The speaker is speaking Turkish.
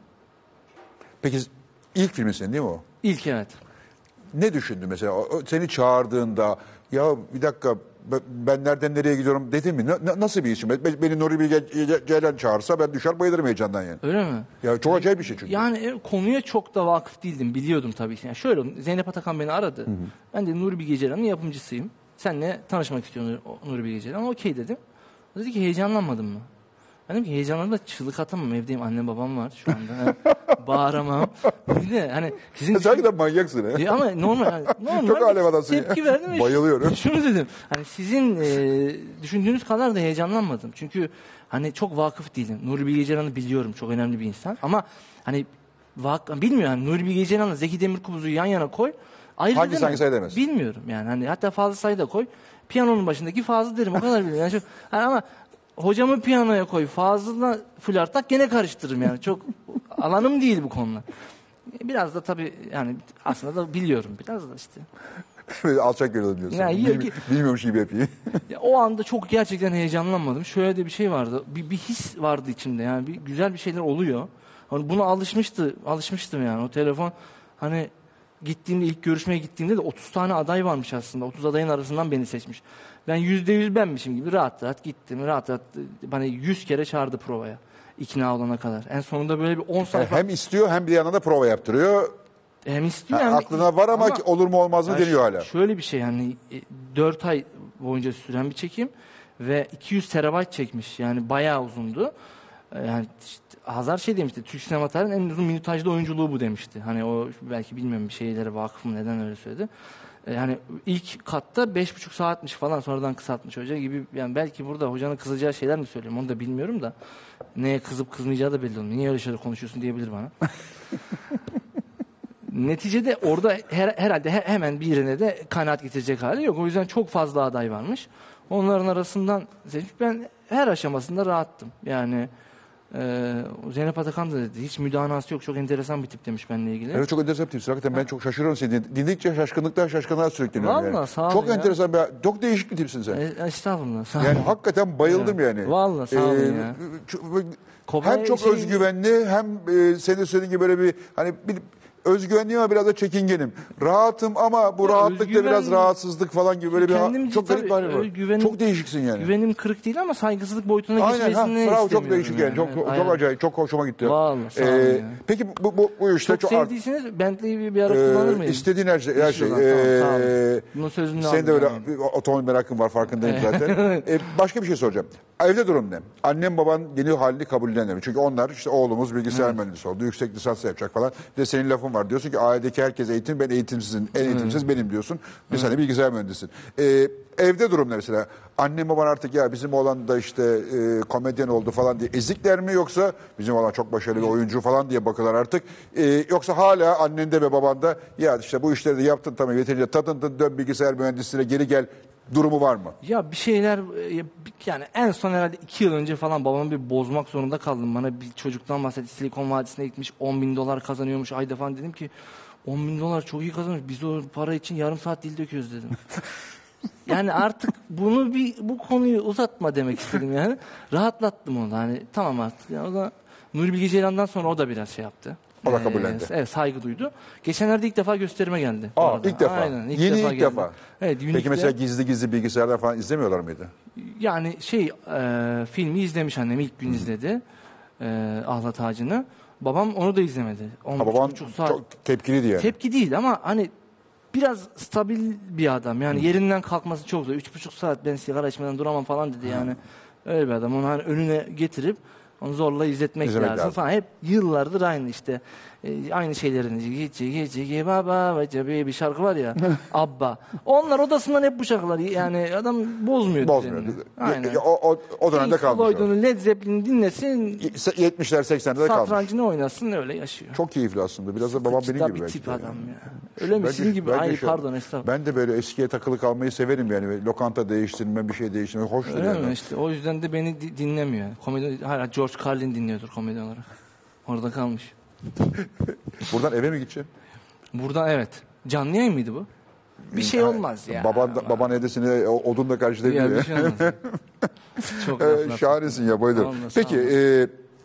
Peki ilk filmin senin değil mi o? İlk evet. Ne düşündü mesela? O- o Seni çağırdığında ya bir dakika be- ben nereden nereye gidiyorum dedi mi? Na- na- Nasıl bir isim? Be- Beni Nuri Bilge Ce- Ceylan çağırsa ben düşer bayılırım heyecandan yani. Öyle mi? Ya çok acayip bir şey çünkü. Yani e, konuya çok da vakıf değildim. Biliyordum tabii ki. Yani şöyle Zeynep Atakan beni aradı. Ben de Nuri Bilge Ceylan'ın yapımcısıyım. Seninle tanışmak istiyorum Nur- o- Nuri Bilge Ceylan. Okey dedim. O Dedi ki heyecanlanmadın mı? Ben dedim ki heyecanlandım da çığlık atamam. Evdeyim annem babam var şu anda. Yani Bağıramam. Bir de hani sizin... Sen hakikaten manyaksın ha. E ama normal. yani normal Çok bir alev adamsın ya. Tepki verdim. ve Bayılıyorum. Şunu dedim. Hani sizin e, düşündüğünüz kadar da heyecanlanmadım. Çünkü hani çok vakıf değilim. Nuri Bilge Ceylan'ı biliyorum. Çok önemli bir insan. Ama hani vak bilmiyorum. Yani Nuri Bilge Ceylan'la Zeki Demirkubuz'u yan yana koy. Ayrı Hangisi edemem. hangisi edemez? Bilmiyorum yani. Hani hatta fazla sayıda koy. Piyanonun başındaki fazla derim. O kadar biliyorum. Yani çok, hani ama hocamı piyanoya koy. Fazla flörtak gene karıştırırım yani. Çok alanım değil bu konular. Biraz da tabii yani aslında da biliyorum biraz da işte. Böyle Alçak görüyorum diyorsun. Ya, iyi Bilmi- ki- Bilmiyormuş gibi yapayım. Ya o anda çok gerçekten heyecanlanmadım. Şöyle de bir şey vardı. Bir, bir his vardı içimde yani bir güzel bir şeyler oluyor. Hani buna alışmıştı, alışmıştım yani o telefon. Hani gittiğimde ilk görüşmeye gittiğimde de 30 tane aday varmış aslında. 30 adayın arasından beni seçmiş. Ben %100 benmişim gibi rahat rahat gittim. Rahat rahat bana 100 kere çağırdı provaya. ikna olana kadar. En sonunda böyle bir 10 Yani sayfa hem istiyor hem bir yandan da prova yaptırıyor. hem istiyor Ha, hem aklına var ama, ki olur mu olmaz mı Yani deniyor ş- hala. Şöyle bir şey yani 4 ay boyunca süren bir çekim ve 200 terabayt çekmiş. Yani bayağı uzundu. E, Yani işte Hazar şey demişti. Türk sinema tarihinin en uzun minutajlı oyunculuğu bu demişti. Hani o belki bilmiyorum bir şeylere vakıf mı neden öyle söyledi. E, Yani ilk katta beş buçuk saatmiş falan sonradan kısaltmış hoca gibi. Yani belki burada hocanın kızacağı şeyler mi söylüyorum onu da bilmiyorum da. Neye kızıp kızmayacağı da belli olmuyor. Niye öyle şeyler konuşuyorsun diyebilir bana. Neticede orada her- herhalde he- hemen birine de kanaat getirecek hali yok. O yüzden çok fazla aday varmış. Onların arasından seçmiş. Ben her aşamasında rahattım. Yani e, Zeynep Atakan da dedi. Hiç müdanası yok. Çok enteresan bir tip demiş benimle ilgili. Evet çok enteresan bir tipsin. Hakikaten ben çok şaşırıyorum seni. Din- Dinledikçe şaşkınlıktan şaşkınlığa sürükleniyorum Vallahi yani. sağ ol Çok ya. enteresan bir, çok değişik bir tipsin sen. E, estağfurullah. Sağ Yani olun. hakikaten bayıldım yani. Vallahi sağ olun ya. çok- Kobay hem çok şey- özgüvenli hem e, senin söylediğin gibi böyle bir hani bir özgüvenliyim ama biraz da çekingenim. Rahatım ama bu Ya rahatlıkta özgüven- biraz rahatsızlık falan gibi böyle bir ha- Kendimizi çok garip bir tabii, hali var. özgüvenim- Çok değişiksin yani. Güvenim kırık değil ama saygısızlık boyutuna Aynen ha, geçmesini bravo çok istemiyorum değişik yani. Çok, çok, Aynen. acayip, çok hoşuma gitti. Ee, Vallahi sağ olun ya. Peki bu, bu, bu işte Çok, çok, art- sevdiyseniz Bentley'i bir, bir ara e, kullanır mıyım? istediğin her şey. Her şey. Tamam, sağ olun. e, Bunun sözünü Senin de aldım öyle yani. bir otomobil merakın var farkındayım zaten. E, başka bir şey soracağım. Evde durum ne? Annem baban yeni halini kabullenemiyor. Çünkü onlar işte oğlumuz bilgisayar mühendisi oldu. Yüksek lisans yapacak falan. Bir de senin lafın var. Diyorsun ki ailedeki herkes eğitim ben eğitimsizim. En eğitimsiz benim diyorsun. Bir sen de bilgisayar mühendisin. E, evde durum ne mesela? Annem baban artık ya bizim oğlan da işte e, komedyen oldu falan diye ezikler mi yoksa bizim oğlan çok başarılı bir oyuncu falan diye bakıyorlar artık. E, yoksa hala annende ve babanda ya işte bu işleri de yaptın tamam yeterince tadındın dön bilgisayar mühendisliğine geri gel durumu var mı? Ya bir şeyler e, ya bir- yani en son herhalde iki yıl önce falan babamı bir bozmak zorunda kaldım. Bana bir çocuktan bahsetti. Silikon Vadisi'ne gitmiş 10 bin dolar kazanıyormuş ayda falan. Dedim ki 10 bin dolar çok iyi kazanmış. Biz o para için yarım saat dil döküyoruz dedim. yani artık bunu bir bu konuyu uzatma demek istedim yani. Rahatlattım onu hani tamam artık. Yani o da Nuri Bilge Ceylan'dan sonra o da biraz şey yaptı. Ee, O da kabullendi. evet saygı duydu. Geçenlerde ilk defa gösterime geldi. bu Aa, arada. ilk defa. Aynen, ilk Yeni defa ilk geldi. defa. Evet, Peki Unique'de- mesela gizli gizli bilgisayardan falan izlemiyorlar mıydı? yani şey e, filmi izlemiş annem ilk gün izledi e, Ahlat Ağacı'nı. Babam onu da izlemedi. 10 Ha, baban buçuk saat. çok tepkiliydi yani. Tepki değil ama hani biraz stabil bir adam. Yani yerinden kalkması çok zor. Üç buçuk saat ben sigara içmeden duramam falan dedi yani. Öyle bir adam. Onu hani önüne getirip onu zorla izletmek, İzlemek lazım, lazım. falan. Hep yıllardır aynı işte. E, aynı şeylerin. Gece gece ge baba ve cebi bir şarkı var ya. Abba. Onlar odasından hep bu şarkılar. Yani adam bozmuyor. Bozmuyor. düzenini. Aynen. Aynen. O, o, o dönemde Pink kalmış. o. Floyd'un Led Zeppelin'i dinlesin. 70'ler 80'lerde kalmış. Satrancını oynasın öyle yaşıyor. Çok keyifli aslında. Biraz da babam benim Kitap gibi bir belki. tip de yani. şey- adam ya. Öyle mi? Ben Sizin de- gibi. ben de Ay şu- pardon estağfurullah. Ben de böyle eskiye takılı kalmayı severim yani. Böyle Lokanta değiştirme, bir şey değiştirme. Hoştur Öyle yani. mi? İşte o yüzden de beni di- dinlemiyor. Komedi, hala George Carlin dinliyordur komedi olarak. Orada kalmış. Buradan eve mi gideceksin? Buradan evet. Canlı yayın mıydı bu? Bir şey olmaz ya. baban, da, baban edesini o- odunla ya, bir karşılayabiliyor. şey olmaz. Çok Ee, laflar. Şahanesin ya bayılırım. Vallahi, sağ Peki olasın. e,